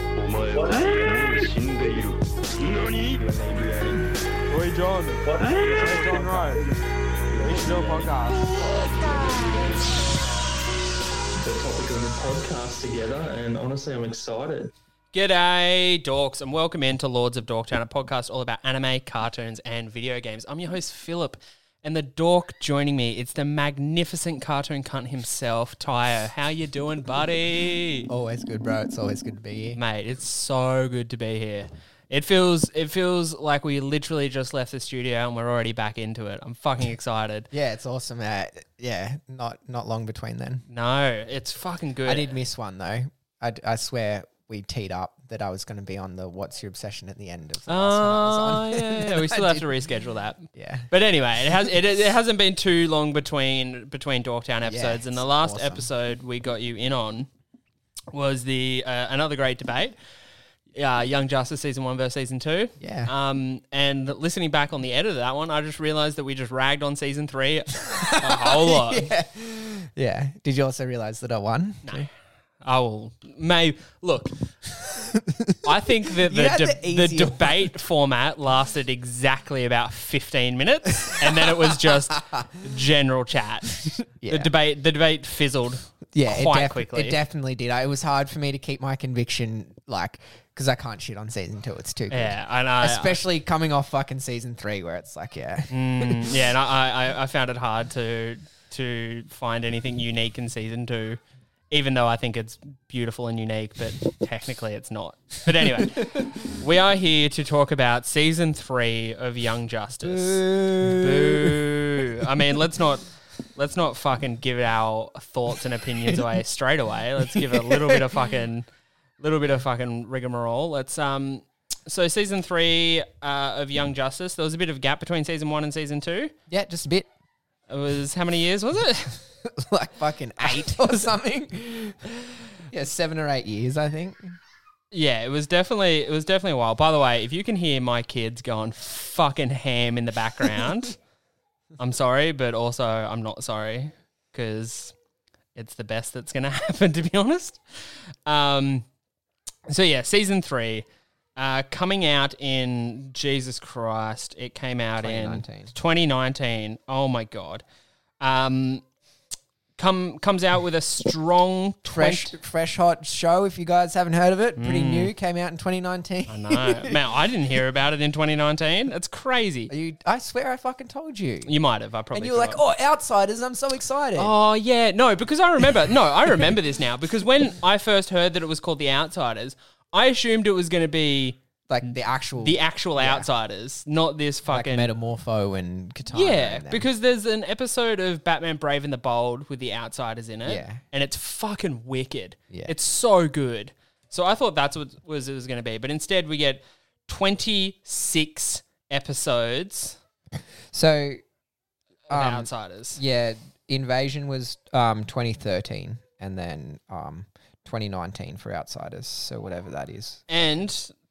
お前はもう死んでいる何 Hey, John. Hey, John Rowe. We should do a podcast. the topic of the podcast together, and honestly, I'm excited. G'day, dorks, and welcome into Lords of Dorktown, a podcast all about anime, cartoons, and video games. I'm your host, Philip, and the dork joining me, it's the magnificent cartoon cunt himself, Tyo. How you doing, buddy? Always good, bro. It's always good to be here. Mate, it's so good to be here. It feels it feels like we literally just left the studio and we're already back into it. I'm fucking excited. Yeah, it's awesome. Uh, yeah, not not long between then. No, it's fucking good. I did miss one though. I, d- I swear we teed up that I was going to be on the "What's Your Obsession" at the end of the Oh, last one I was on. yeah, yeah, we still have to reschedule that. Yeah. But anyway, it has it, it hasn't been too long between between Dorktown episodes, and the it's last awesome. episode we got you in on was the uh, another great debate. Uh, Young Justice season one versus season two. Yeah. Um, and listening back on the edit of that one, I just realized that we just ragged on season three a whole lot. yeah. Did you also realize that I won? No. I will. May look. I think that You the, had de- the the, easier one. debate format lasted exactly about fifteen minutes, and then it was just general chat. Yeah. The debate, the debate fizzled. Yeah, quite it def- quickly. It definitely did. I, it was hard for me to keep my conviction, like, because I can't shit on season two. It's too good. yeah, and I, uh, Especially coming off fucking season three, where it's like, yeah, mm, yeah, and I, I, I found it hard to to find anything unique in season two, even though I think it's beautiful and unique, but technically it's not. But anyway, we are here to talk about season three of Young Justice. Boo. I mean, let's not let's not fucking give our thoughts and opinions away straight away. Let's give a little bit of fucking little bit of fucking rigmarole. Let's um so season 3 uh, of Young Justice, there was a bit of gap between season 1 and season 2. yeah, just a bit It was how many years was it? like fucking eight or something. Yeah, seven or eight years, I think. Yeah, it was definitely it was definitely a while. By the way, if you can hear my kids going fucking ham in the background, I'm sorry, but also I'm not sorry because it's the best that's going to happen. To be honest, um, so yeah, season three uh, coming out in Jesus Christ. It came out in 2019. 2019. Oh my god, um, come comes out with a strong Fresh, 20 fresh hot show. If you guys haven't heard of it, pretty new. Came out in 2019. Mm. I know. Man, I didn't hear about it in 2019. That's crazy. Are you? I swear, I fucking told you. You might have. I probably. and you were like, forgot. "Oh, outsiders! I'm so excited." Oh yeah, no, because I remember. No, I remember this now because when I first heard that it was called The Outsiders, I assumed it was going to be like the actual the actual Outsiders, not this like fucking. metamorpho and katana. yeah, and them. because there's an episode of Batman Brave and the Bold with the Outsiders in it, Yeah. and it's fucking wicked. Yeah. It's so good. So I thought that's what was it was going to be, but instead we get 26 episodes so of Um, Outsiders. yeah, invasion was um 2013, and then um 2019 for outsiders. So whatever that is, And